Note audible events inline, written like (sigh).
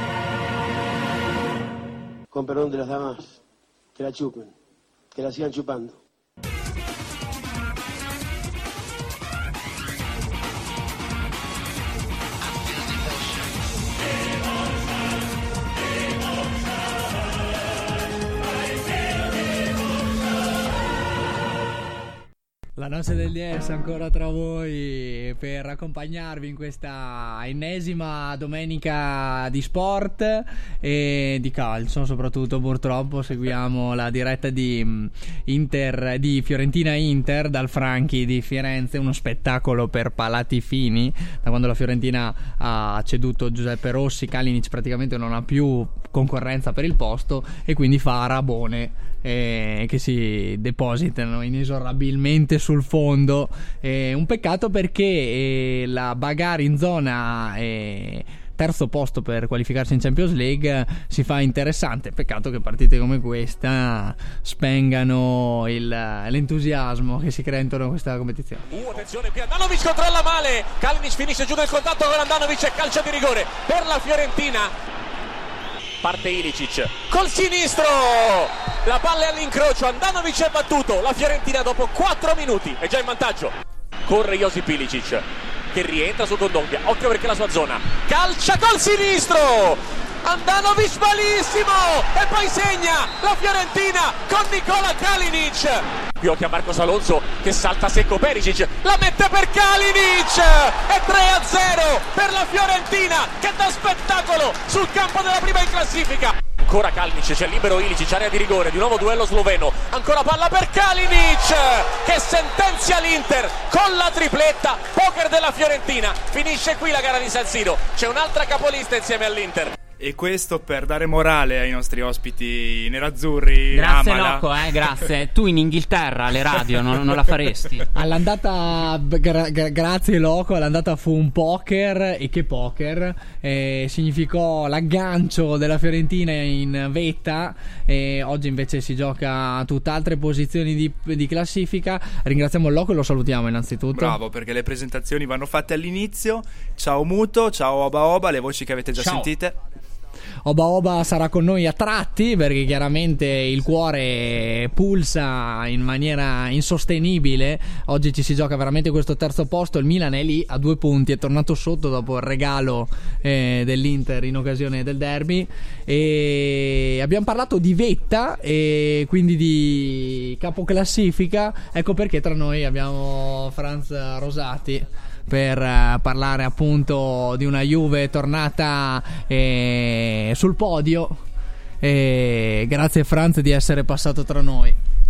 Con perdón de las damas, que la chupen, que la sigan chupando. La noce del DS ancora tra voi per accompagnarvi in questa ennesima domenica di sport e di calcio, soprattutto purtroppo seguiamo la diretta di, mm, Inter, di Fiorentina Inter dal Franchi di Firenze, uno spettacolo per palati fini, da quando la Fiorentina ha ceduto Giuseppe Rossi, Kalinic praticamente non ha più concorrenza per il posto e quindi fa Arabone eh, che si depositano inesorabilmente sul fondo. Eh, un peccato perché eh, la bagarre in zona terzo posto per qualificarsi in Champions League si fa interessante. Peccato che partite come questa spengano il, l'entusiasmo che si crea intorno a questa competizione. Uh, attenzione qui Andanovic controlla male. Kalinic finisce giù nel contatto con Andanovic e calcio di rigore per la Fiorentina. Parte Ilicic col sinistro. La palla è all'incrocio. Andanovic è battuto. La Fiorentina dopo 4 minuti è già in vantaggio. Corre Josip Ilicic che rientra su Condogbia. Occhio perché la sua zona. Calcia col sinistro. Andanovic malissimo e poi segna la Fiorentina con Nicola Kalinic. Occhio a Marcos Alonso che salta secco Perisic, la mette per Kalinic e 3-0 per la Fiorentina che dà spettacolo sul campo della prima in classifica. Ancora Kalinic, c'è libero Ilicic, area di rigore, di nuovo duello sloveno. Ancora palla per Kalinic che sentenzia l'Inter con la tripletta. Poker della Fiorentina. Finisce qui la gara di San Siro. C'è un'altra capolista insieme all'Inter. E questo per dare morale ai nostri ospiti nerazzurri. Grazie Amala. Loco, eh, grazie. Tu in Inghilterra alle radio non, non la faresti. (laughs) All'andata, gra- gra- grazie Loco, all'andata fu un poker e che poker, eh, significò l'aggancio della Fiorentina in vetta e oggi invece si gioca a tutt'altre posizioni di, di classifica. Ringraziamo il Loco e lo salutiamo innanzitutto. Bravo, perché le presentazioni vanno fatte all'inizio. Ciao Muto, ciao Oba Oba, le voci che avete già Ciao. sentite. Oba Oba sarà con noi a tratti perché chiaramente il cuore pulsa in maniera insostenibile. Oggi ci si gioca veramente questo terzo posto. Il Milan è lì a due punti, è tornato sotto dopo il regalo eh, dell'Inter in occasione del derby. E abbiamo parlato di vetta e quindi di capoclassifica. Ecco perché tra noi abbiamo Franz Rosati per eh, parlare appunto di una Juve tornata eh, sul podio. E grazie Franz di essere passato tra noi.